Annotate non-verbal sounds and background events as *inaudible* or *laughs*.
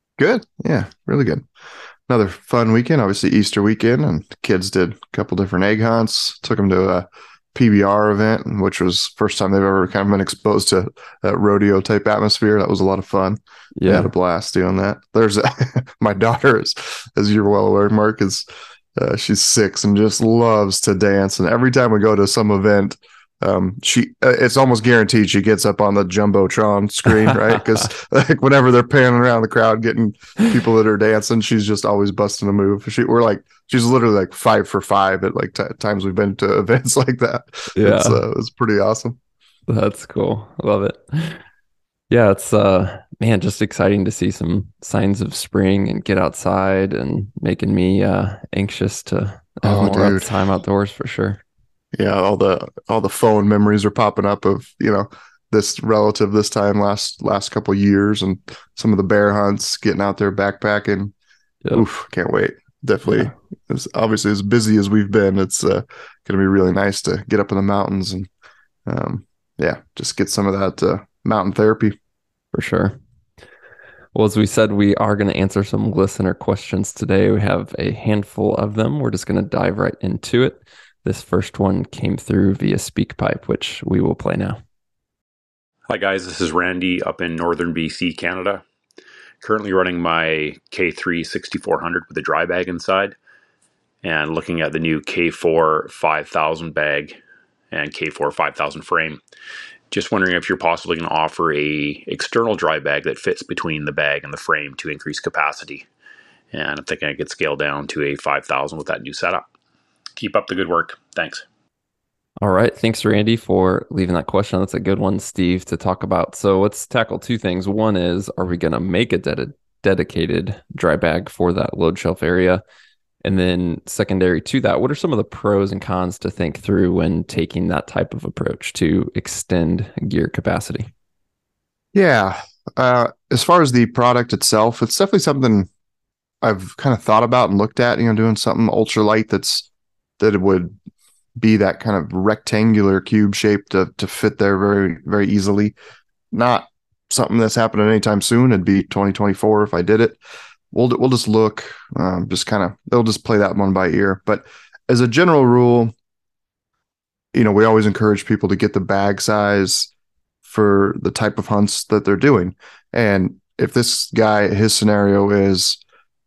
Good. Yeah, really good. Another fun weekend. Obviously, Easter weekend, and kids did a couple different egg hunts. Took them to a PBR event, which was first time they've ever kind of been exposed to that rodeo type atmosphere. That was a lot of fun. Yeah, had a blast doing that. There's a, *laughs* my daughter is, as you're well aware, Mark is uh, she's six and just loves to dance. And every time we go to some event, um, she uh, it's almost guaranteed she gets up on the jumbotron screen, *laughs* right? Because like whenever they're panning around the crowd, getting people that are dancing, she's just always busting a move. She we're like she's literally like five for five at like t- times we've been to *laughs* events like that. Yeah, it's, uh, it's pretty awesome. That's cool. I love it. Yeah, it's uh man, just exciting to see some signs of spring and get outside and making me uh anxious to have oh, more time outdoors for sure yeah all the all the phone memories are popping up of you know this relative this time last last couple years and some of the bear hunts getting out there backpacking yep. oof can't wait definitely yeah. it's obviously as busy as we've been it's uh, gonna be really nice to get up in the mountains and um, yeah just get some of that uh, mountain therapy for sure well, as we said, we are going to answer some listener questions today. We have a handful of them. We're just going to dive right into it. This first one came through via SpeakPipe, which we will play now. Hi, guys. This is Randy up in northern BC, Canada. Currently running my K3 6400 with a dry bag inside and looking at the new K4 5000 bag and K4 5000 frame. Just wondering if you're possibly going to offer a external dry bag that fits between the bag and the frame to increase capacity. And I'm thinking I could scale down to a 5000 with that new setup keep up the good work. Thanks. All right. Thanks, Randy, for leaving that question. That's a good one, Steve, to talk about. So let's tackle two things. One is, are we going to make a ded- dedicated dry bag for that load shelf area? And then, secondary to that, what are some of the pros and cons to think through when taking that type of approach to extend gear capacity? Yeah. Uh, as far as the product itself, it's definitely something I've kind of thought about and looked at, you know, doing something ultralight that's that it would be that kind of rectangular cube shape to to fit there very very easily. Not something that's happening anytime soon. It'd be 2024 if I did it. We'll we'll just look, um, just kind of they'll just play that one by ear. But as a general rule, you know, we always encourage people to get the bag size for the type of hunts that they're doing. And if this guy, his scenario is,